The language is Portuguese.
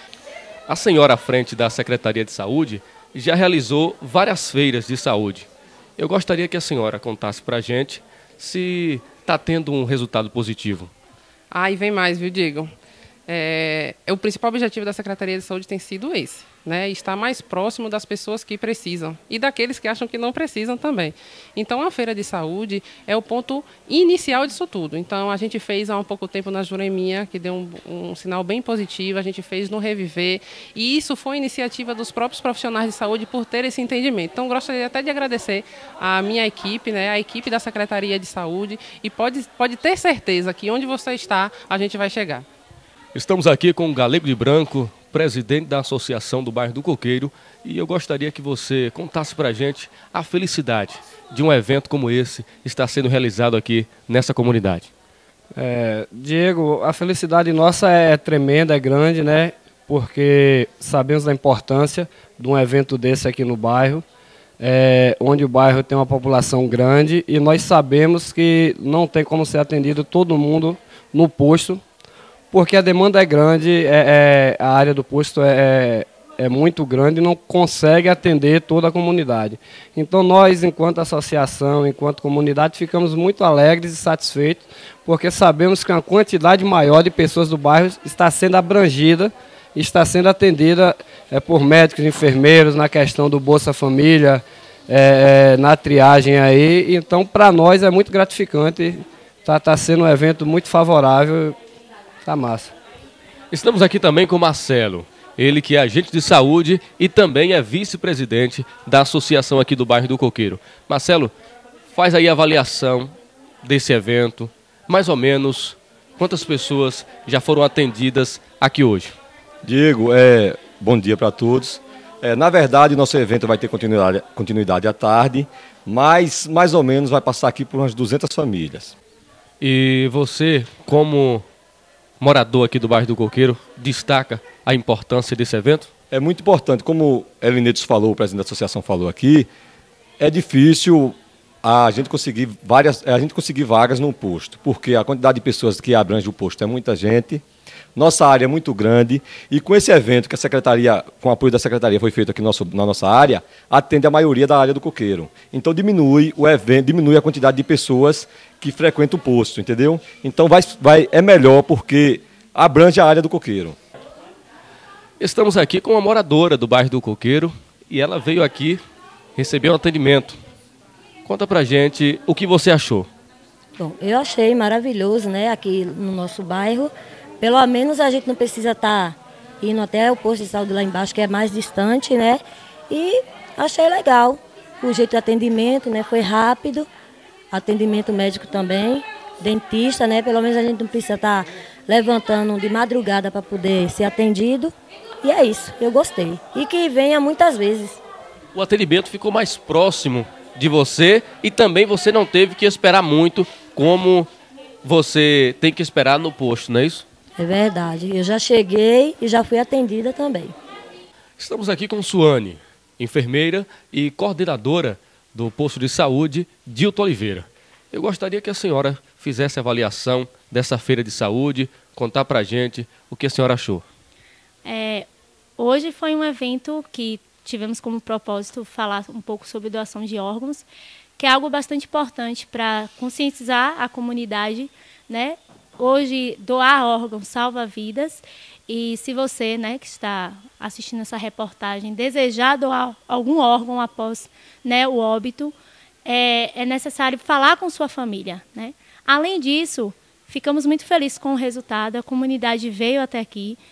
A senhora à frente da Secretaria de Saúde já realizou várias feiras de saúde. Eu gostaria que a senhora contasse para a gente se está tendo um resultado positivo. Ah, e vem mais, viu, Diego? é, o principal objetivo da Secretaria de Saúde tem sido esse, né? Estar mais próximo das pessoas que precisam e daqueles que acham que não precisam também. Então, a feira de saúde é o ponto inicial disso tudo. Então, a gente fez há um pouco tempo na Juremia, que deu um, um sinal bem positivo. A gente fez no Reviver e isso foi iniciativa dos próprios profissionais de saúde por ter esse entendimento. Então, gostaria até de agradecer a minha equipe, né? A equipe da Secretaria de Saúde e pode pode ter certeza que onde você está, a gente vai chegar. Estamos aqui com o Galego de Branco, presidente da Associação do Bairro do Coqueiro, e eu gostaria que você contasse para a gente a felicidade de um evento como esse estar sendo realizado aqui nessa comunidade. É, Diego, a felicidade nossa é tremenda, é grande, né? Porque sabemos da importância de um evento desse aqui no bairro, é, onde o bairro tem uma população grande e nós sabemos que não tem como ser atendido todo mundo no posto porque a demanda é grande, é, é a área do posto é, é, é muito grande e não consegue atender toda a comunidade. Então nós, enquanto associação, enquanto comunidade, ficamos muito alegres e satisfeitos, porque sabemos que uma quantidade maior de pessoas do bairro está sendo abrangida está sendo atendida é, por médicos, enfermeiros, na questão do Bolsa Família, é, é, na triagem aí. Então, para nós é muito gratificante. Está tá sendo um evento muito favorável. Tá massa. Estamos aqui também com Marcelo. Ele que é agente de saúde e também é vice-presidente da associação aqui do bairro do Coqueiro. Marcelo, faz aí a avaliação desse evento. Mais ou menos quantas pessoas já foram atendidas aqui hoje? Diego, é, bom dia para todos. É, na verdade, nosso evento vai ter continuidade, continuidade à tarde, mas mais ou menos vai passar aqui por umas 200 famílias. E você, como morador aqui do bairro do Coqueiro, destaca a importância desse evento? É muito importante, como Elinetos falou, o presidente da associação falou aqui, é difícil a gente conseguir várias, a gente conseguir vagas num posto, porque a quantidade de pessoas que abrange o posto é muita gente. Nossa área é muito grande e com esse evento que a secretaria, com o apoio da secretaria, foi feito aqui no nosso, na nossa área, atende a maioria da área do coqueiro. Então diminui o evento, diminui a quantidade de pessoas que frequentam o posto, entendeu? Então vai, vai, é melhor porque abrange a área do coqueiro. Estamos aqui com uma moradora do bairro do Coqueiro e ela veio aqui receber um atendimento. Conta pra gente o que você achou. Bom, eu achei maravilhoso, né, aqui no nosso bairro. Pelo menos a gente não precisa estar tá indo até o posto de saúde lá embaixo, que é mais distante, né? E achei legal. O jeito de atendimento, né? Foi rápido. Atendimento médico também. Dentista, né? Pelo menos a gente não precisa estar tá levantando de madrugada para poder ser atendido. E é isso, eu gostei. E que venha muitas vezes. O atendimento ficou mais próximo de você e também você não teve que esperar muito como você tem que esperar no posto, não é isso? É verdade. Eu já cheguei e já fui atendida também. Estamos aqui com Suane, enfermeira e coordenadora do posto de saúde Dilto Oliveira. Eu gostaria que a senhora fizesse a avaliação dessa feira de saúde, contar para a gente o que a senhora achou. É, hoje foi um evento que tivemos como propósito falar um pouco sobre doação de órgãos, que é algo bastante importante para conscientizar a comunidade né, hoje doar órgãos salva vidas e se você, né, que está assistindo essa reportagem, desejar doar algum órgão após né, o óbito, é, é necessário falar com sua família. Né? Além disso, ficamos muito felizes com o resultado. A comunidade veio até aqui.